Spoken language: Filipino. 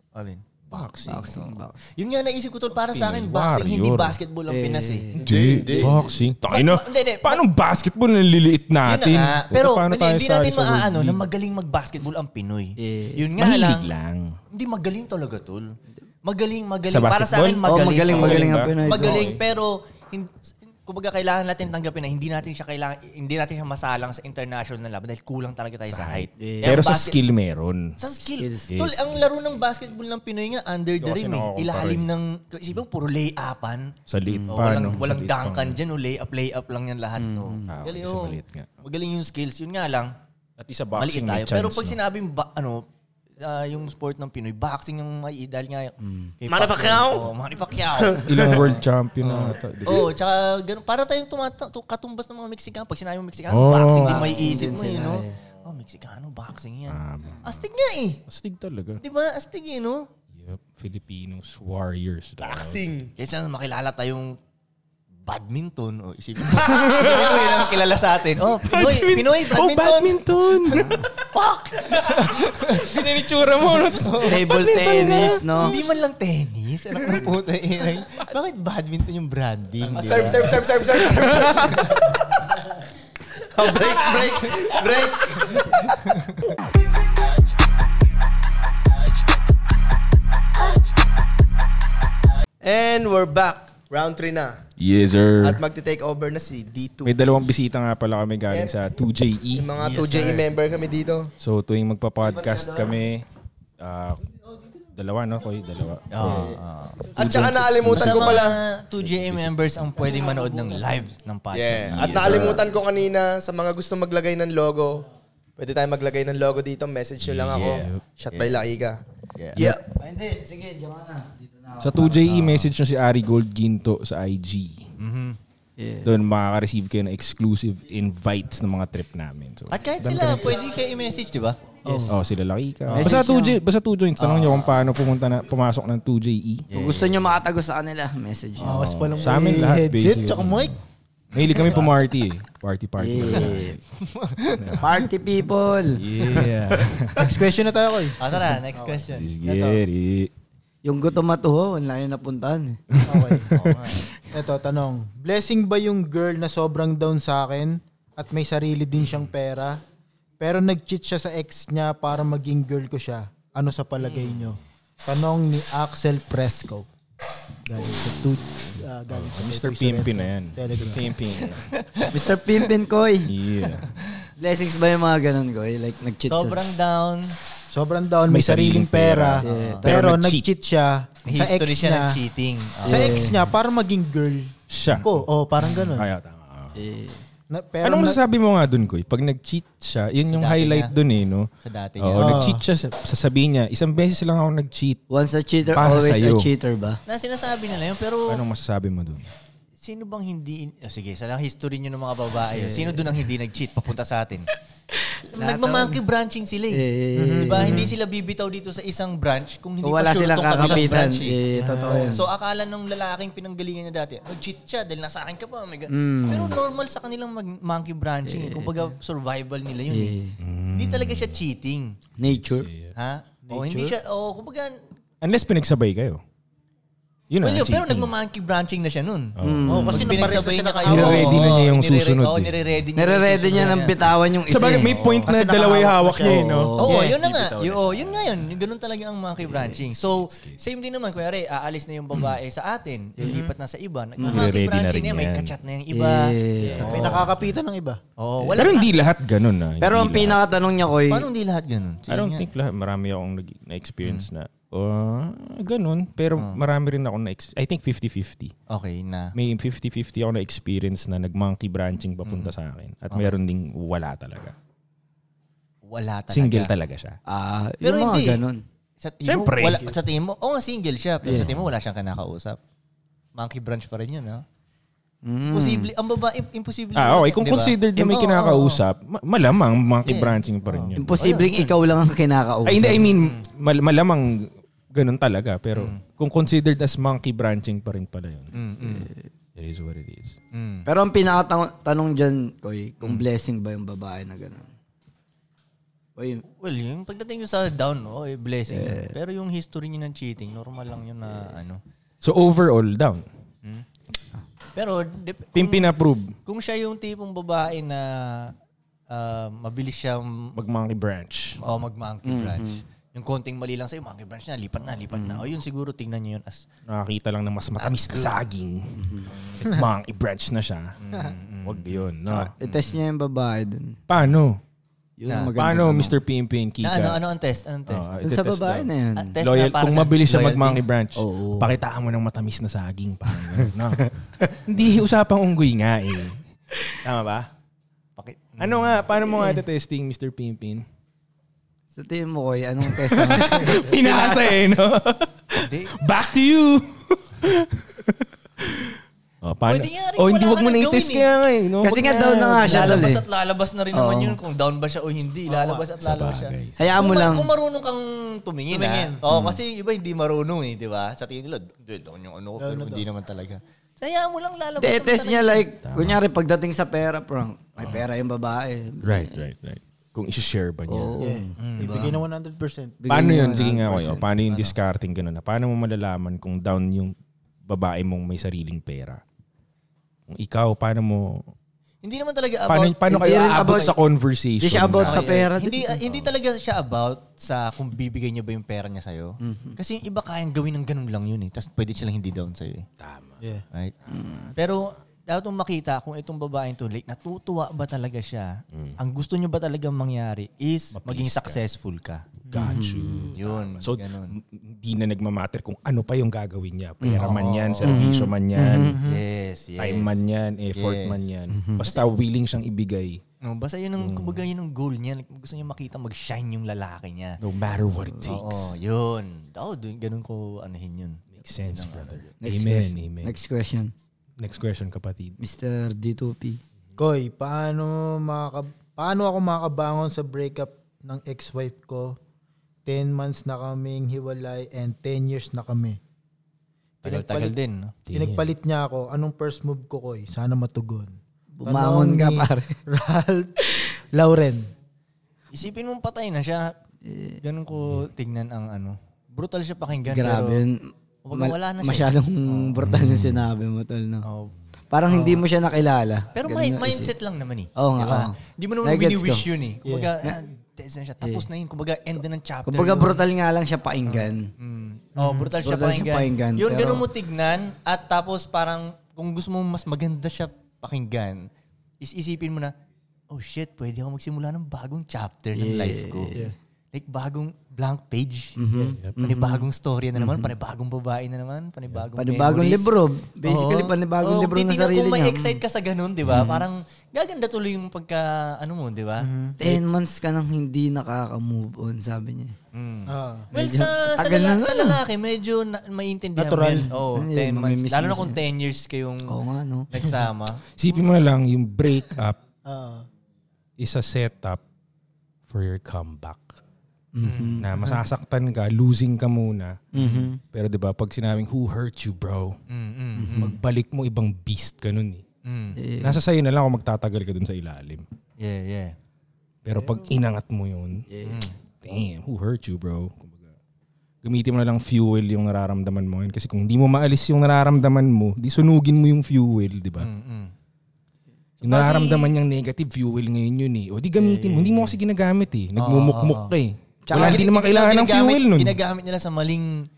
alin? Boxing. Oh. Boxing, boxing. Yun nga naisip ko tol para sa akin boxing hindi warrior. basketball ang Pinas eh. Hindi, Boxing. Tangina. Ma- ma- Ano, hindi, hindi. Paano basketball na lililiit Yun na natin? nga. Puta, Pero paano hindi, tayo hindi sali natin sa World maaano na League? magaling mag-basketball ang Pinoy. Eh, Yun nga lang, Mahilig lang. Hindi magaling talaga tol. Magaling, magaling. Sa para sa akin basketball? Oh, magaling. magaling, magaling ang Pinoy. Magaling pero hin- kumbaga kailangan natin tanggapin na hindi natin siya kailangan hindi natin siya masalang sa international na laban dahil kulang talaga tayo sa height. Eh, Pero ang sa basket- skill meron. Sa skill. Tol, ang laro ng basketball ng Pinoy nga under the Ito kasi rim. nakukumpara Eh. Ilalim eh. ng isipin mo puro lay-upan. Sa liit Oh, pa, walang no? Sa walang liit dunkan pa. dyan o lay-up, lay-up lang yan lahat. No? Ah, Galing, kasi oh. maliit nga. Magaling yung skills. Yun nga lang, At isa maliit boxing tayo. may chance, Pero pag no? sinabing ba, ano, ah, yung sport ng Pinoy, boxing yung may dahil nga yung... Mm. kay Manny Pacquiao? Oh, Manny Pacquiao. Ilang world champion na ata. oh, tsaka ganun. Para tayong tumata- tu- katumbas ng mga Meksikano. Pag sinabi mo Meksikano, Oh. boxing din may Boxing isip din mo, eh, sila, no? eh. Oh, Meksikano, boxing yan. Ah, Astig nga eh. Astig talaga. Di ba? Astig eh, no? Yep. Filipinos, warriors. dog. Boxing. Kaysa makilala tayong badminton. O, isipin mo. isipin mo yun ang kilala sa atin. Oh, Pinoy, Pinoy, Oh, badminton. badminton! Fuck! Sino yung itsura mo? no? Table tennis, no? Hindi man lang tennis. Anak ng puta. eh. Bakit badminton yung branding? Ah, di serve, ba? serve, serve, serve, serve, serve. serve. Oh, Ah, break, break, break. And we're back. Round 3 na. Yes, sir. At magte-take over na si D2. May dalawang bisita nga pala kami galing sa 2JE. Yung mga 2JE member kami dito. So tuwing magpa-podcast kami, ah, dalawa no? Koy, dalawa. ah. At saka nakalimutan ko pala. Mga 2JA members ang pwede manood ng live ng podcast. Yeah. At nakalimutan ko kanina sa mga gusto maglagay ng logo. Pwede tayo maglagay ng logo dito. Message nyo lang ako. Shot by Laiga. Yeah. Hindi, sige, Joanna. Dito na Sa 2JE, message nyo si Ari Gold Ginto sa IG. Doon makaka-receive kayo ng exclusive invites ng mga trip namin. So, At kahit sila, pwede kayo i-message, di ba? Oh, sila laki ka. Message Basta 2J, basta 2 joints. Tanong nyo kung paano pumunta na, pumasok ng 2JE. Kung gusto nyo makatago sa kanila, message nyo. Awas pa lang Oh. Sa amin may lahat, headset basically. tsaka mic. Mahilig kami pumarty eh. Party party. Yeah. Party people. Yeah. Next question na tayo, Koy. Ah, tara, next question. Let's get it. Yung gutom at tuho, wala na napuntahan. Okay. Ito, tanong. Blessing ba yung girl na sobrang down sa akin at may sarili din siyang pera? Pero nag-cheat siya sa ex niya para maging girl ko siya. Ano sa palagay nyo? Tanong ni Axel Presco. Galing sa two, ah, galing sa Mr. Tito Pimpin Sorrento. na yan. Telegram. Pimpin. Mr. Pimpin Koy. Yeah. Blessings ba yung mga ganun, Koy? Like, nag-cheat sa- Sobrang down. Sobrang down, may, sariling pera. Pero Pero nag-cheat siya sa ex History siya niya. ng cheating. Ah. Sa ex niya para maging girl Siya. ko. O, parang ganun. Kaya tama. Na, pero Anong na- masasabi mo nga dun, Koy? Pag nag-cheat siya, yun yung dati highlight niya. dun eh, no? Sa dati Oo, Ah. nag-cheat siya. sa- Sasabihin niya, isang beses lang ako nag-cheat. Once a cheater, Para always sa'yo. a cheater ba? Na sinasabi nila yun, pero Anong masasabi mo dun? sino bang hindi... Oh, sige, sa lang history nyo ng mga babae, sino doon ang hindi nag-cheat papunta sa atin? Nagmamonkey branching sila eh. Di ba? Hindi sila bibitaw dito sa isang branch kung hindi Kung pa wala sure silang tong kabilang kakapitan. branch eh. Eh, totoo yun. So akala nung lalaking pinanggalingan niya dati, oh, cheat siya dahil nasa akin ka pa. may ga-" Pero normal sa kanilang mag- monkey branching. Mm. Eh. Kumbaga survival nila yun eh. Hindi talaga siya cheating. Nature. Ha? O hindi siya, o kumbaga, Unless pinagsabay kayo. Yun well, na, yun, pero cheating. nagmamonkey branching na siya nun. Oo, oh, kasi Ano, naparesa Pinagsabay siya niya na kayo. Nire-ready na niya yung nire-re- susunod Ah, Oo, eh. nire-ready niya. Nire-ready niya ng bitawan yung isa. Sabagay, eh. may point na Kasi dalawa yung hawak nakahawak niya, siya. eh, no? Oo, yun na nga. Yun, oo, yun nga yun. Yung Ganun talaga ang monkey branching. So, same din naman. Kunyari, aalis na yung babae sa atin. Lilipat na sa iba. Nag-monkey Mm-hmm. Nire-ready na branching rin niya. May yan. kachat na yung iba. Yeah. May nakakapitan ng iba. Oo, wala. Pero hindi lahat ganun ah. Pero ang Hindi lahat. pinakatanong niya, Koy, Paano hindi lahat ganun? I don't think lahat. Marami akong nag- na-experience na. Hmm. Uh, ganun. Pero marami rin ako na I think 50-50. Okay na. May 50-50 ako na-experience na nag-monkey branching papunta Mm. sa akin. At meron ding wala talaga. Wala talaga. Single talaga siya. ah, yung Pero mga hindi. ganun. Sa tingin mo, wala, sa tingin mo, oo nga, single siya. Pero sa tingin mo, wala siyang kanakausap. Monkey branch pa rin yun, ha? Imposible. Ang babae, Mm. imposible. eh, Ah, okay. Kung Di ba? considered na may Oo, oo, oo. kinakausap, ma- malamang monkey branching pa rin yun. Imposibleng ikaw lang ang kinakausap. Ay, hindi. I Mm. mean, mal- malamang ganun talaga. Pero kung considered as monkey branching pa rin pala yun. Mm, eh, It is what it is. Pero ang pinakatanong dyan, Koy, kung blessing ba yung babae na gano'n? Koy, Well, yung pagdating nyo sa down, oh, eh, blessing. yun. Pero yung history niyo ng cheating, normal lang yun na ano. So overall, down. Pero dep- Pimpin approve. kung siya yung tipong babae na ah, mabilis siya Mag monkey branch. Mm-hmm. o mag-monkey branch, Yung konting mali lang sa'yo, monkey branch na, lipat na, lipat Mm-hmm. na. O yun, siguro tingnan niyo yun as Nakakita lang ng mas matamis na saging. Mm-hmm. At Mang, i-branch na siya. Mm, Huwag yun. No. I-test niya yung babae dun. Paano? Yun ang maganda. Ah, Paano, Mr. Pimpin and Kika? Na, ano, ano ang test? Anong test? Oh, Dun sa itetest babae daw. na yun. Ah, test Loyal, na para kung sa mabilis siya mag loyalty. monkey branch, Oo. pakitaan mo ng matamis na saging. Parang ganun, no? Hindi, usapang unggoy nga eh. Tama ba? Paki- Ano nga, paano mo nga ito testing, Mr. Pimpin? Sa tingin mo, Koy, anong test ang Pinasa eh, no? Hindi. Back to you! oh, paano? Pwede nga rin, oh, hindi, wala wag ka mo nang na i-test gawin kaya nga eh. No? Kasi nga down na nga siya tol lalabas eh. at lalabas na rin Oh. naman yun kung down ba siya o hindi. Lalabas at lalabas siya. Sabagay. Hayaan mo Kung ma- lang. Kung marunong kang tumingin, ha? Oo, kasi yung iba hindi marunong eh, di ba? Sa tingin nila, dude, ako yung ano ko, pero hindi naman talaga. Hayaan mo lang lalabas. Hindi, naman test talaga. niya like, kunyari pagdating sa pera, prank. May pera yung babae. Right, right, right. Kung isi-share ba niya. Oo. Yeah. Eh, Ibigay ng 100%. Bigyan Paano niya yun? ng Sige nga 100%. kayo. Paano yung discarding ka na? Paano mo malalaman kung down yung babae mong may sariling pera? Kung ikaw, paano mo... Hindi naman talaga about... Paano, paano Hindi kayo rin aabot about- sa conversation? Hindi siya about na- sa pera. Hindi, ah, hindi talaga siya about sa kung bibigay niya ba yung pera niya sa'yo. Kasi yung iba kayang gawin ng ganun lang yun eh. Tapos pwede silang hindi down sa'yo eh. Yeah. Right? Pero dapat mong makita kung itong babaeng to, like, natutuwa ba talaga siya? Ang gusto niyo ba talaga mangyari is maging successful ka. Got you. Yun, So, ganun. m- hindi na nagmamatter kung ano pa yung gagawin niya. Pera man yan, servisyo man yan, eh, Yes, yes. time man yan, effort Yes. man yan. Basta willing siyang ibigay No, basta yun Mm. ang, kumbaga yun ang goal niya. Like, gusto niya makita mag-shine yung lalaki niya. no matter what it Oo, takes. yun. Oo, dun, ganun ko anuhin yun. ano Makes sense, brother. Next amen, question. amen. Next, Next question. question, kapatid. Mr. D2P. Koy, paano maka paano ako makabangon sa breakup ng ex-wife ko? 10 months na kaming hiwalay and 10 years na kami. Tagal-tagal din. No? Pinagpalit niya ako. Anong first move ko, Koy? Sana matugon. Bumangon Tanong ka, ni pare. Ralph Lauren. Isipin mong patay na siya. Ganun ko tingnan ang ano. Brutal siya pakinggan. Eh, Grabe Pero, yun. Huwag Mal- wala na siya. Masyadong brutal yung sinabi mo, tol. No? Oo. Parang hindi mo siya nakilala. pero Ganun may, yung isip. mindset lang naman eh. Oo nga, Diba? oo. Di mo naman Nagets wini-wish ko. yun eh. Kumbaga, ah, tense na siya. Tapos na yun. Kumbaga, end na ng chapter. Kumbaga yun. brutal nga lang siya pakinggan. Mm. Oh, brutal, siya Brutal siya pakinggan. pakinggan, Yun, pero- ganun mo tignan at tapos parang kung gusto mo mas maganda siya pakinggan, is isipin mo na, oh shit, pwede ako magsimula ng bagong chapter ng life ko. Like bagong blank page. Mm-hmm. Panibagong story na naman, panibagong babae na naman, panibagong Panibagong memories. libro. Basically, Oo. panibagong Oo, libro ng titignan sarili Kung niya. Mm-hmm. ma-excite ka sa ganun, di ba? Parang gaganda tuloy yung pagka, ano mo, di ba? Ten months ka nang hindi nakaka-move on, sabi niya. Mm. Ah. Well, sa, sa, tagal lala- na nga, sa lalaki, medyo na, maintindihan Mm, Natural. mo yan. Oo, Ano yun, 10 months. mamimiss Lalo na na kung 10 years kayong Oh. Oo nga, no? nagsama. Isipin mo na lang, yung breakup Ah. is a setup for your comeback. Na masasaktan ka, losing ka muna. Pero 'di ba pag sinabing who hurt you, bro? Magbalik mo ibang beast ka nun eh. Nasa sa'yo na lang kung magtatagal ka dun sa ilalim. Yeah, yeah. Pero pag inangat mo 'yun, damn, who hurt you, bro? Kumbaga, gamitin mo na lang fuel yung nararamdaman mo ngayon. Kasi kung hindi mo maalis yung nararamdaman mo, di sunugin mo yung fuel, di ba? Yung nararamdaman niyang negative fuel ngayon yun eh. O di gamitin mo. Hindi mo kasi ginagamit eh. Nagmumukmuk ka eh. Wala, hindi naman kailangan ng fuel nun. Ginagamit nila sa maling...